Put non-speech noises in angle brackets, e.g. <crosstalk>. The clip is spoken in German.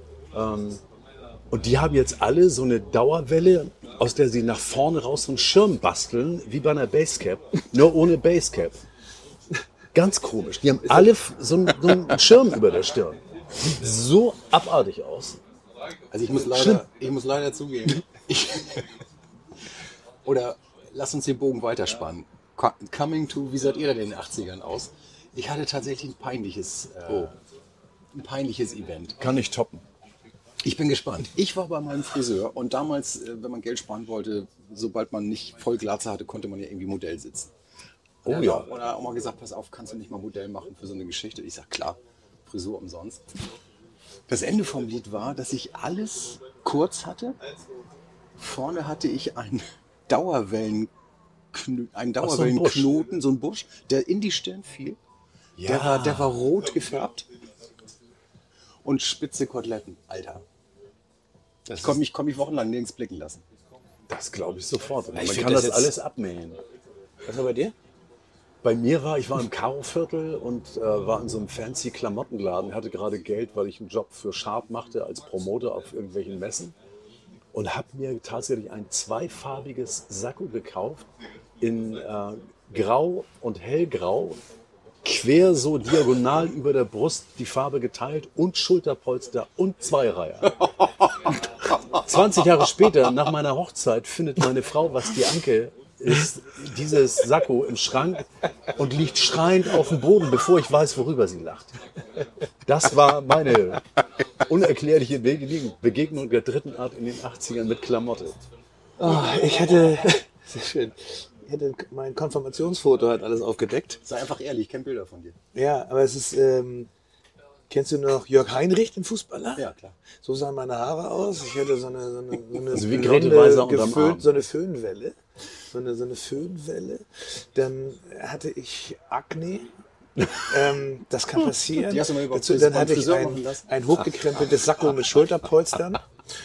Ähm, und die haben jetzt alle so eine Dauerwelle, aus der sie nach vorne raus so einen Schirm basteln, wie bei einer Basecap, nur ohne Basecap. Ganz komisch. Die haben alle f- so einen, so einen Schirm über der Stirn. Sieht so abartig aus. Also ich muss leider, ich muss leider zugeben. Ich, <laughs> oder lass uns den Bogen weiterspannen. Co- Coming to, wie seid ihr denn in den 80ern aus? Ich hatte tatsächlich ein peinliches, äh, ein peinliches Event. Kann ich toppen. Ich bin gespannt. Ich war bei meinem Friseur und damals, äh, wenn man Geld sparen wollte, sobald man nicht voll Glatze hatte, konnte man ja irgendwie Modell sitzen. Oh Und ja. Oder hat auch mal gesagt, pass auf, kannst du nicht mal Modell machen für so eine Geschichte? Ich sag, klar, Frisur umsonst. Das Ende vom Lied war, dass ich alles kurz hatte. Vorne hatte ich einen Dauerwellen einen so, einen Busch. Dauerwellenknoten, so einen Busch, der in die Stirn fiel. Der, war, der war rot gefärbt und spitze Koteletten. Alter, Das, ich konnte mich, konnt mich wochenlang nirgends blicken lassen. das glaube ich sofort. Man find kann das das, jetzt- alles abmähen. Was war bei dir? Bei mir war, ich war im Karo-Viertel und äh, war in so einem fancy Klamottenladen, hatte gerade Geld, weil ich einen Job für Sharp machte als Promoter auf irgendwelchen Messen und habe mir tatsächlich ein zweifarbiges Sakko gekauft in äh, grau und hellgrau, quer so diagonal über der Brust die Farbe geteilt und Schulterpolster und Zweireiher. 20 Jahre später, nach meiner Hochzeit, findet meine Frau, was die Anke ist, dieses Sakko im Schrank und liegt schreiend auf dem Boden, bevor ich weiß, worüber sie lacht. Das war meine unerklärliche Be- Begegnung der dritten Art in den 80ern mit Klamotte. Ah, ich hätte, <laughs> sehr schön, ich hätte mein Konfirmationsfoto hat alles aufgedeckt. Sei einfach ehrlich, ich kenn Bilder von dir. Ja, aber es ist, ähm, kennst du noch Jörg Heinrich, den Fußballer? Ja, klar. So sahen meine Haare aus. Ich hatte so eine, so eine, so eine, Also wie blonde, Grete Weiser unterm geföhnt- Arm. so eine Föhnwelle. So eine, so eine Föhnwelle. Dann hatte ich <laughs> Akne. ähm, das kann passieren. Die hast du mal über- Dazu, dann beim hatte ich Friseur machen ein, lassen. ein hochgekrempeltes Sakko mit Schulterpolstern.